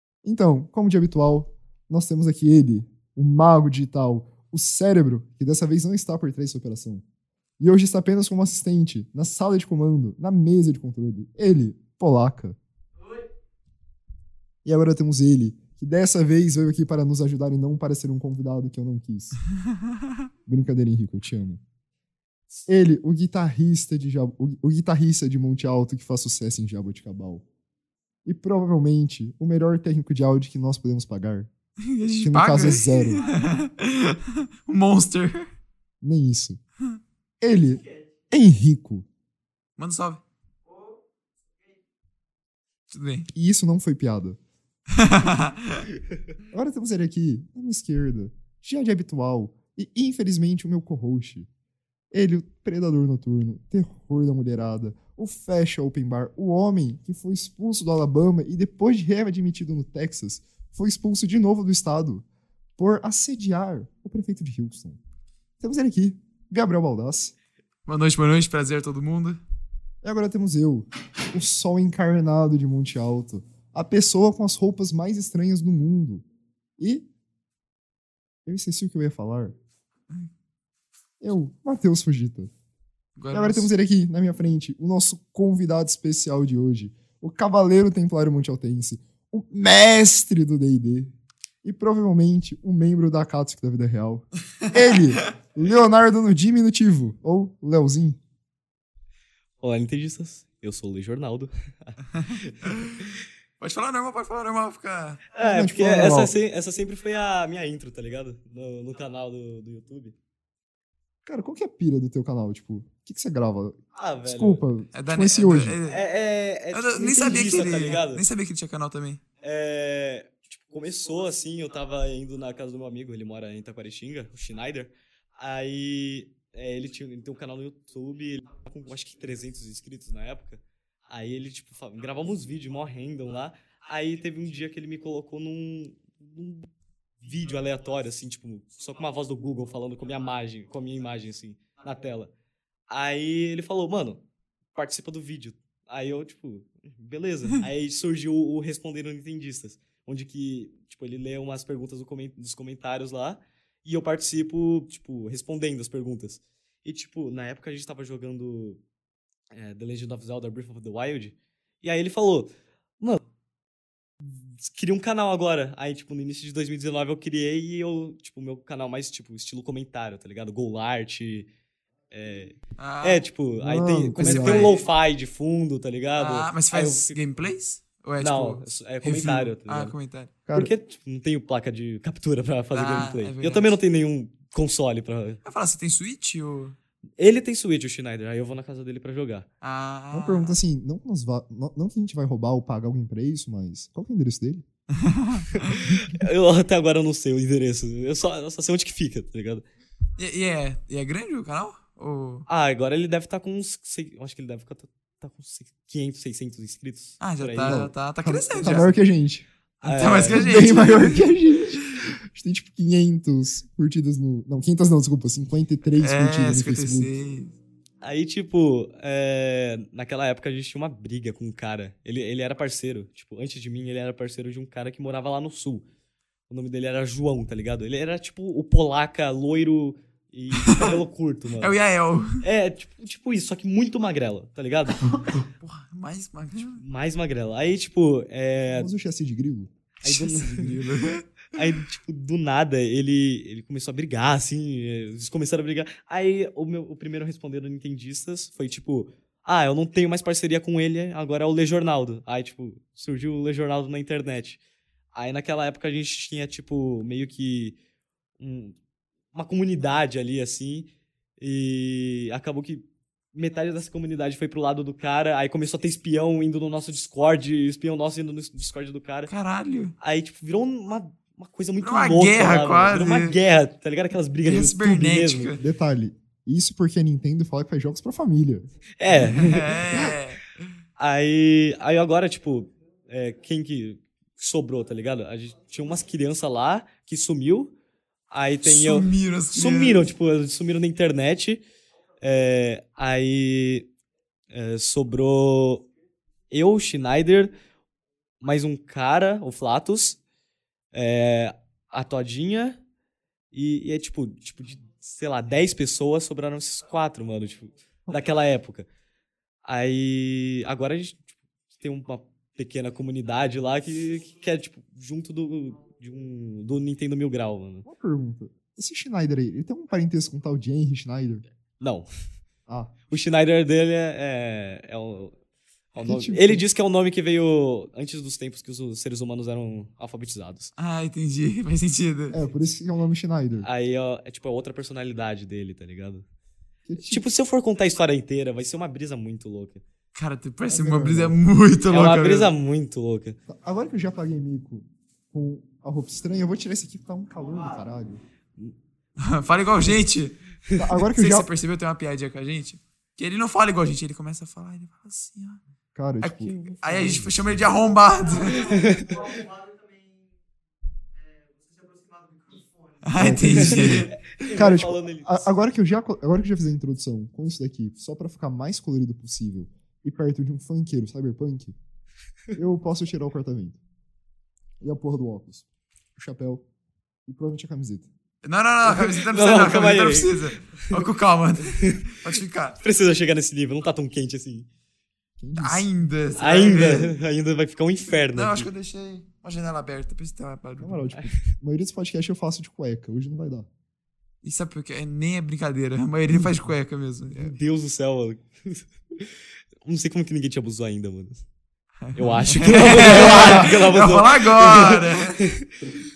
Então, como de habitual, nós temos aqui ele, o mago digital, o cérebro, que dessa vez não está por trás dessa operação. E hoje está apenas como assistente, na sala de comando, na mesa de controle. Ele, Polaca. E agora temos ele, que dessa vez veio aqui para nos ajudar e não para ser um convidado que eu não quis. Brincadeira, Henrique, eu te amo. Ele, o guitarrista de Jabo- o, gui- o guitarrista de Monte Alto que faz sucesso em Jaboticabal. E provavelmente o melhor técnico de áudio que nós podemos pagar. A gente Que no paga. caso é zero. Monster. Nem isso. Ele, Henrico. Manda um salve. Tudo bem. E isso não foi piada. Agora temos ele aqui, à minha esquerda, já de habitual, e infelizmente o meu co-host. Ele, o predador noturno, terror da mulherada, o Fashion Open Bar, o homem que foi expulso do Alabama e depois de readmitido no Texas, foi expulso de novo do estado por assediar o prefeito de Houston. Temos ele aqui, Gabriel Baldassi. boa noite, boa noite. Prazer a todo mundo. E agora temos eu, o sol encarnado de Monte Alto, a pessoa com as roupas mais estranhas do mundo. E. Eu esqueci o que eu ia falar. Eu, Matheus Fujita. E agora nós- temos ele aqui na minha frente, o nosso convidado especial de hoje, o Cavaleiro Templário Montealtense, o mestre do DD e provavelmente um membro da Akatsuki da vida real. Ele, Leonardo no diminutivo, ou Leozinho. Olá, Nintendistas. Eu sou o Luiz Jornaldo. Pode falar normal, pode falar normal. Fica... É, Não, porque tipo, normal. essa, se- essa sempre foi a minha intro, tá ligado? No, no canal do, do YouTube. Cara, qual que é a pira do teu canal? Tipo, o que, que você grava? Ah, velho. Desculpa, É te conheci Tipo hoje. é- É, é, é eu tipo, nem sabia que nintendista, ele... tá ligado? nem sabia que ele tinha canal também. É, tipo, começou assim, eu tava indo na casa do meu amigo, ele mora em Itaquaritinga, o Schneider. Aí é, ele, tinha, ele tem um canal no YouTube, ele tava com acho que 300 inscritos na época. Aí ele, tipo, fa- gravava uns vídeos mó random lá. Aí teve um dia que ele me colocou num, num vídeo aleatório, assim, tipo, só com uma voz do Google falando com a minha imagem, com a minha imagem, assim, na tela. Aí ele falou, mano, participa do vídeo. Aí eu, tipo, beleza. Aí surgiu o Respondendo Nintendistas, onde que, tipo, ele lê umas perguntas do comen- dos comentários lá e eu participo, tipo, respondendo as perguntas. E, tipo, na época a gente tava jogando é, The Legend of Zelda Breath of the Wild, e aí ele falou, mano, queria um canal agora. Aí, tipo, no início de 2019 eu criei e eu, tipo, meu canal mais, tipo, estilo comentário, tá ligado? Goal Art, Ah, é, tipo, aí tem, Mano, começa a ter mas um vai- lo-fi de fundo, tá ligado? ah, mas você Aí eu faz fico- gameplays? Ou é não, tipo... é review? comentário, tá Ah, ligado? comentário. Cara, Porque tipo, não tenho placa de captura pra fazer Ah, é gameplay. eu verdade. também não tenho nenhum console pra. Eu ia falar, você tem Switch ou... Ele tem Switch, o Schneider, aí eu vou na casa dele pra jogar. Ah... uma pergunta assim, não que, nós vá- não- não que a gente vai roubar ou pagar alguém pra isso, mas qual que é o endereço dele? Eu até agora eu não sei o endereço. Eu só, eu só sei onde que fica, tá ligado? E, e é, e é grande o canal? Ou... Ah, agora ele deve estar com uns. sei- eu acho que ele deve estar tá com uns 500, 600 inscritos. Ah, já por aí. tá, não. já tá, Tá, tá crescendo tá já. maior que a gente. É, Tá mais que a gente. Ah, Bem maior que a gente. A gente tem tipo 500 curtidas no. Não, 500 não, desculpa, 53 É, curtidas no Facebook. 56. Aí, tipo, é, naquela época a gente tinha uma briga com um cara. Ele, ele era parceiro. Tipo, antes de mim, ele era parceiro de um cara que morava lá no sul. O nome dele era João, tá ligado? Ele era, tipo, o polaca, loiro e de cabelo curto, É o mano. Yael. É, tipo, tipo isso, só que muito magrelo, tá ligado? Porra, mais magro. Mais magrelo. Aí, tipo, é. Vamos o chassi de grilo? Aí, do... aí, tipo, do nada, ele, ele começou a brigar, assim, eh, eles começaram a brigar. Aí, o, meu, o primeiro a responder do Nintendistas foi, tipo, ah, eu não tenho mais parceria com ele, agora é o Lejornaldo. Aí, tipo, surgiu o Lejornaldo na internet. Aí, naquela época, a gente tinha, tipo, meio que um- uma comunidade ali, assim, e acabou que metade dessa comunidade foi pro lado do cara, aí começou a ter espião indo no nosso Discord, espião nosso indo no Discord do cara. Caralho. Aí, tipo, virou uma, uma coisa muito Virou uma louca. guerra, lá, mano. Virou quase. uma guerra, tá ligado? Aquelas brigas é de Guerra YouTube mesmo. cibernética. Detalhe. Isso porque a Nintendo fala que faz jogos pra família. É. É. Aí, aí agora, tipo, é, quem que sobrou, tá ligado? A gente tinha umas crianças lá que sumiu. Aí tem eu. Sumiram as crianças. Sumiram, tipo, eles sumiram na internet. É, aí é, sobrou eu, o Schneider, mais um cara, o Flatus, é, a Todinha, e, e é tipo, tipo, de, sei lá, 10 pessoas sobraram esses quatro, mano, tipo, daquela época. Aí agora a gente tipo, tem uma pequena comunidade lá que, que é, tipo, junto do, de um, do Nintendo Mil Grau, mano. Uma pergunta. Esse Schneider aí, ele tem um parentesco com o tal de Henry Schneider? Não. Ah, O Schneider dele é, é, é o, é o Que nome. tipo? Ele diz que é o nome que veio antes dos tempos que os seres humanos eram alfabetizados. Ah, entendi. Faz sentido. é, por isso que é o nome Schneider. Aí ó, é tipo a outra personalidade dele, tá ligado? Que Tipo, se eu for contar a história inteira, vai ser uma brisa muito louca. Cara, tu parece É uma verdade. brisa muito É louca. uma velho. brisa muito louca. Agora que eu já paguei mico com a roupa estranha, eu vou tirar esse aqui que tá um calor do caralho. Fala igual gente. Tá, Agora que eu Sei que já. você percebeu, tem uma piadinha com a gente. Que ele não fala igual a gente, ele começa a falar, ele fala assim, ó. Cara, É tipo. Aí a gente chama ele de arrombado. ah, entendi. Cara, Eu tipo, falando ele- a- agora que eu já, agora que eu já fiz a introdução com isso daqui, só pra ficar mais colorido possível e perto de um funkeiro cyberpunk, eu posso tirar o cortamento. E a porra do óculos, o chapéu e provavelmente a camiseta. Não, não, não, a camiseta não Não, precisa, não, a camiseta calma não aí. precisa. Ó, com calma. Pode ficar. Precisa chegar nesse nível, não tá tão quente assim. Quem disse? Ainda. você vai ver. Ainda, ainda vai ficar um inferno. Não, aqui. acho que eu deixei uma janela aberta, por isso tá, que tem uma barulho. Na moral, tipo, a maioria dos podcasts eu faço de cueca, hoje não vai dar. E sabe por quê? É- Nem é brincadeira. A maioria faz cueca mesmo. É. Meu Deus do céu, mano. Não sei como que ninguém te abusou ainda, mano. Eu acho que não. Eu acho que ela Eu vou abusou. falar agora!